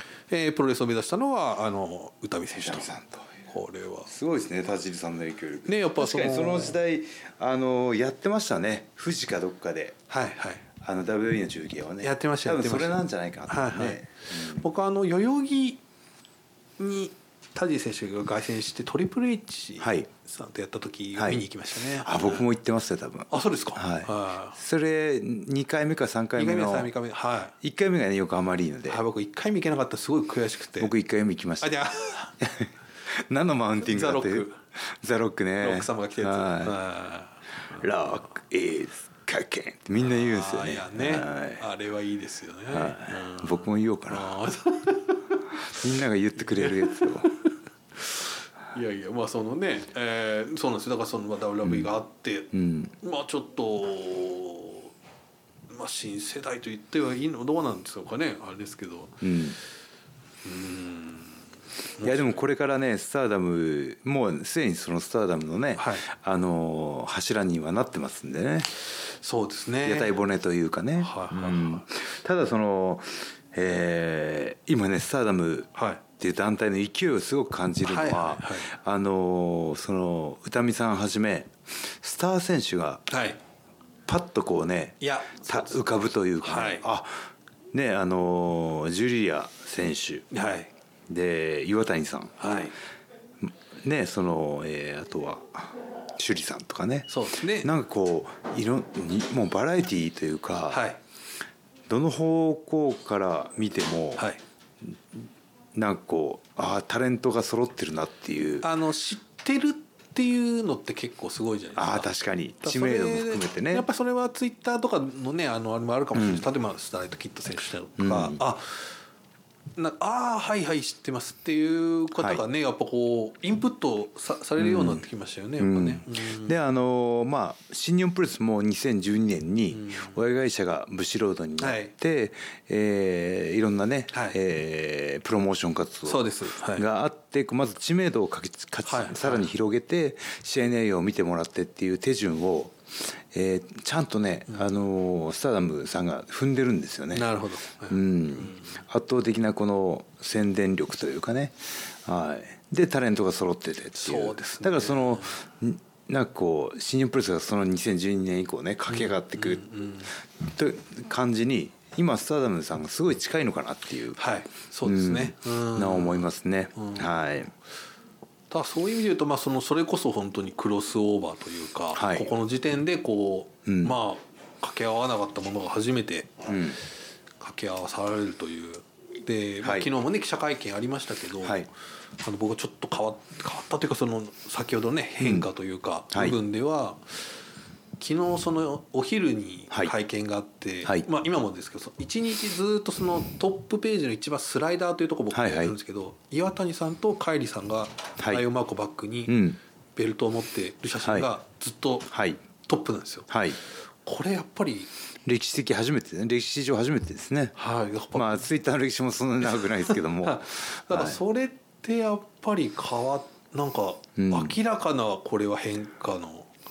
えープロレスを目指したのはあの宇多美選手と宇多美さんとこれはすごいですね田尻さんの影響力ねやっぱそ確のかにその時代あのやってましたね富士かどっかではいはいあの WWE の中継をねやってましたや多って分ましそたれなんじゃないかなと思ってね、はいはい僕はあの代々木に田尻選手が凱旋してトリプル H はいさんとやった時はい見に行きましたね、あ僕も行ってますよ多分あそうですかは、はいそれ2回目か3い回2目回目の3回目は1回目がね横浜アリーナいではい僕1回目行けなかったすごい悔しくて僕1回目行きましあたじゃあ何のマウンティングだっていうザ・ロックねロック様が来たやつ、はは「いロック・イズ・かけん」ってみんな言うんですよあねいやね、はいあれはいいですよね、はい僕も言おうかなあみんなが言ってくれるやつをーいやいやまあそのね、えーそうなんですよだからそのまあ WLB があって、うんまあちょっと、まあ、新世代と言ってはいいのどうなんでしょうかねあれですけどうんいやでもこれからねスターダムもうすでにそのスターダムのね、はいあのー柱にはなってますんでねそうですね屋台骨というかね、はいはいはいうんただその、えー今ねスターダムはいっていう団体の勢いをすごく感じるのは、はいはいはいあのーその歌見さんはじめスター選手がはいパッとこうねいやた浮かぶというかね、はいあねあのージュリア選手はいで岩谷さんはいねその、えーあとは趣里さんとかねそうですねなんかこういろんにもうバラエティーというか、はいどの方向から見ても、はいなんかこうああタレントが揃ってるなっていうああの知ってるっていうのって結構すごいじゃないですかあー確かにだ知からそれ名度も含めてねやっぱそれはツイッターとかのねあのあれもあるかもしれないです、例えばスターライトキッド選手とか、うんあなあーはいはい知ってますっていう方がね、やっぱこうインプットさされるようになってきましたよね、やっぱね、うんであのーまあ新日本プロレスも2012年に親会社がブシロードになって、いえーいろんなね、はいえープロモーション活そう動ですはいがあって、まず知名度をかけかちはいはいさらに広げて試合内容を見てもらってっていう手順を、えーちゃんとね、あのースターダムさんが踏んでるんですよね。なるほど、うん、圧倒的なこの宣伝力というかね、はい、でタレントが揃っててっていうそうですねだからそのんなんかこう新日本プロレスがその2012年以降ね駆け上がってくる、という感じに今スターダムさんがすごい近いのかなっていう、はいそうですね、うんうんな思いますね、はいただそういう意味で言うと、まあ、そのそれこそ本当にクロスオーバーというか、はいここの時点でこう、うんまあ掛け合わなかったものが初めてうん掛け合わされるというで、まあはい昨日もね記者会見ありましたけど、はいあの僕はちょっと変わっ変わったというかその先ほどね変化というか、うんはい部分では、昨日そのお昼にはい会見があって、はいまあ、今もですけどその一日ずっとそのトップページの一番スライダーというところ僕はやいっはいてるんですけど、岩谷さんと海里さんがはいライオンマークをバックに、うんベルトを持ってる写真がずっとはいトップなんですよ。はいこれやっぱり、歴史的初めてね歴史上初めてですねはい、やっぱ、まあツイッターの歴史もそんなに長くないですけども だからはいそれってやっぱり変わっなんかうん明らかなこれは変化の、